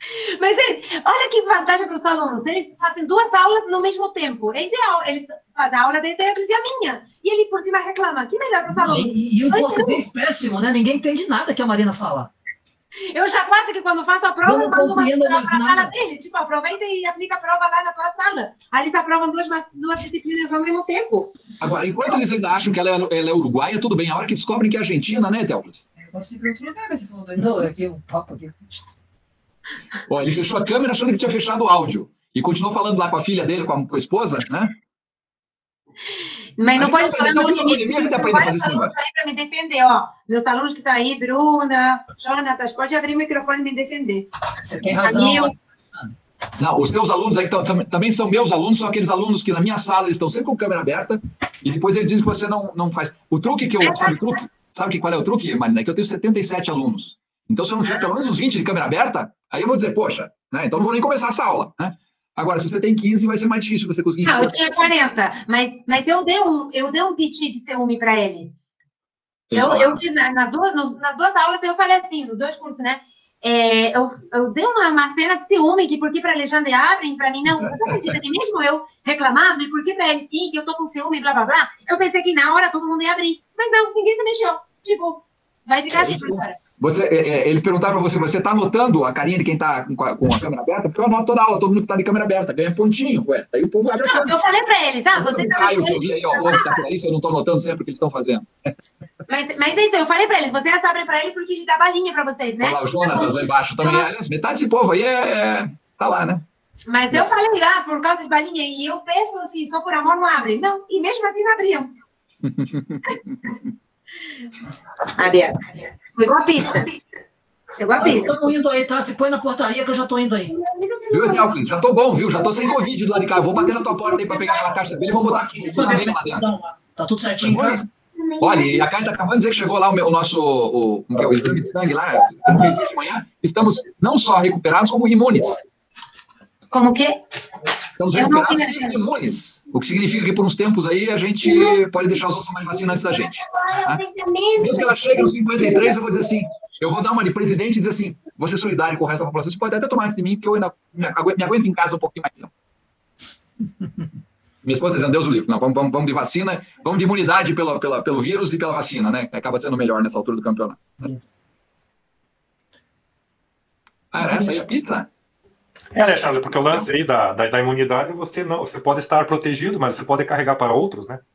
Mas olha que vantagem para os alunos. Eles fazem duas aulas no mesmo tempo. Eles, eles fazem a aula de deles e a minha. E ele por cima reclama. Que melhor para os alunos. E, e o português é péssimo, né? Ninguém entende nada que a Marina fala. Eu já quase que quando faço a prova, eu mando uma para a sala dele. Tipo, aproveita e aplica a prova lá na tua sala. Aí eles aprovam duas, duas disciplinas ao mesmo tempo. Agora, enquanto eles ainda acham que ela é, ela é uruguaia, tudo bem. A hora que descobrem que é argentina, né, Théopolis? Eu consigo outro lugar, você falou. Não, aqui, o papo aqui. Ó, ele fechou a câmera achando que tinha fechado o áudio. E continuou falando lá com a filha dele, com a, com a esposa, né? Mas não Aí pode tá, falar mal de mim. vários alunos aí para me defender, ó. Meus alunos que estão aí, Bruna, Jonatas, pode abrir o microfone e me defender. Você tem razão. Camil, Não, os teus alunos aí tão- também são meus alunos, são aqueles alunos que na minha sala eles estão sempre com câmera aberta e depois eles dizem que você não, não faz. O truque que eu. Sabe o truque? Sabe que qual é o truque, Marina? É que eu tenho 77 alunos. Então, se eu não tiver pelo menos uns 20 de câmera aberta, aí eu vou dizer, poxa, né? Então não vou nem começar essa aula, né? Agora, se você tem 15, vai ser mais difícil você conseguir. Não, eu tinha 40, mas, mas eu dei um, eu dei um piti de ciúme para eles. Eu, eu nas, duas, nas duas aulas, eu falei assim, nos dois cursos, né? É, eu, eu dei uma, uma cena de ciúme, que por que para Alexandre abrem, para mim não. Você acredita que mesmo eu reclamando, e por que para eles sim, que eu tô com ciúme, blá blá blá, eu pensei que na hora todo mundo ia abrir. Mas não, ninguém se mexeu. Tipo, vai ficar assim por fora. Você, é, é, eles perguntaram para você, você está anotando a carinha de quem está com, a- com a câmera aberta? Porque eu anoto toda aula, todo mundo que está de câmera aberta, ganha pontinho, ué. Aí o povo abre a Não, câmera. eu falei para eles, ah, você tá que eu vi aí, ó, o tá por aí, eu não estou anotando sempre o que eles estão fazendo. Mas, mas é isso, eu falei para eles, vocês abrem para ele porque ele dá balinha para vocês, né? Olha lá, o Jonatas lá embaixo também. Aliás, metade desse povo aí é, é- tá lá, né? Mas eu falei, ah, por causa de balinha, e eu penso assim, só por amor não abre. Não, e mesmo assim não abriam. Aberto. Foi igual a pizza. Chegou a pizza. Estamos indo aí, tá? Se põe na portaria que eu já estou indo aí. Viu, Ezequiel? Já tô bom, viu? Já tô sem Covid do lado de cá. Eu Vou bater na tua porta aí pra pegar aquela caixa dele e vou botar aqui. Como uma- Tá tudo certinho em casa? Olha, e a Karen tá acabando de dizer que chegou lá o, meu- o nosso o, como que é, o exame de sangue lá, de manhã. Estamos não só recuperados, como imunes. Como que? Estamos Eu não recuperados e imunes. O que significa que por uns tempos aí a gente pode deixar os outros tomarem vacina antes da gente. tá? Mesmo que ela chegue nos 53, eu vou dizer assim, eu vou dar uma de presidente e dizer assim, vou ser solidário com o resto da população. Você pode até tomar antes de mim, porque eu ainda me aguento, me aguento em casa um pouquinho mais tempo. Minha esposa dizendo, Deus o livre. Não, vamos, vamos, vamos de vacina, vamos de imunidade pela, pela, pelo vírus e pela vacina, né? Acaba sendo melhor nessa altura do campeonato. né? Ah, era essa aí a pizza? É, Alexandre, porque o lance aí da, da, da imunidade, você não, você pode estar protegido, mas você pode carregar para outros, né?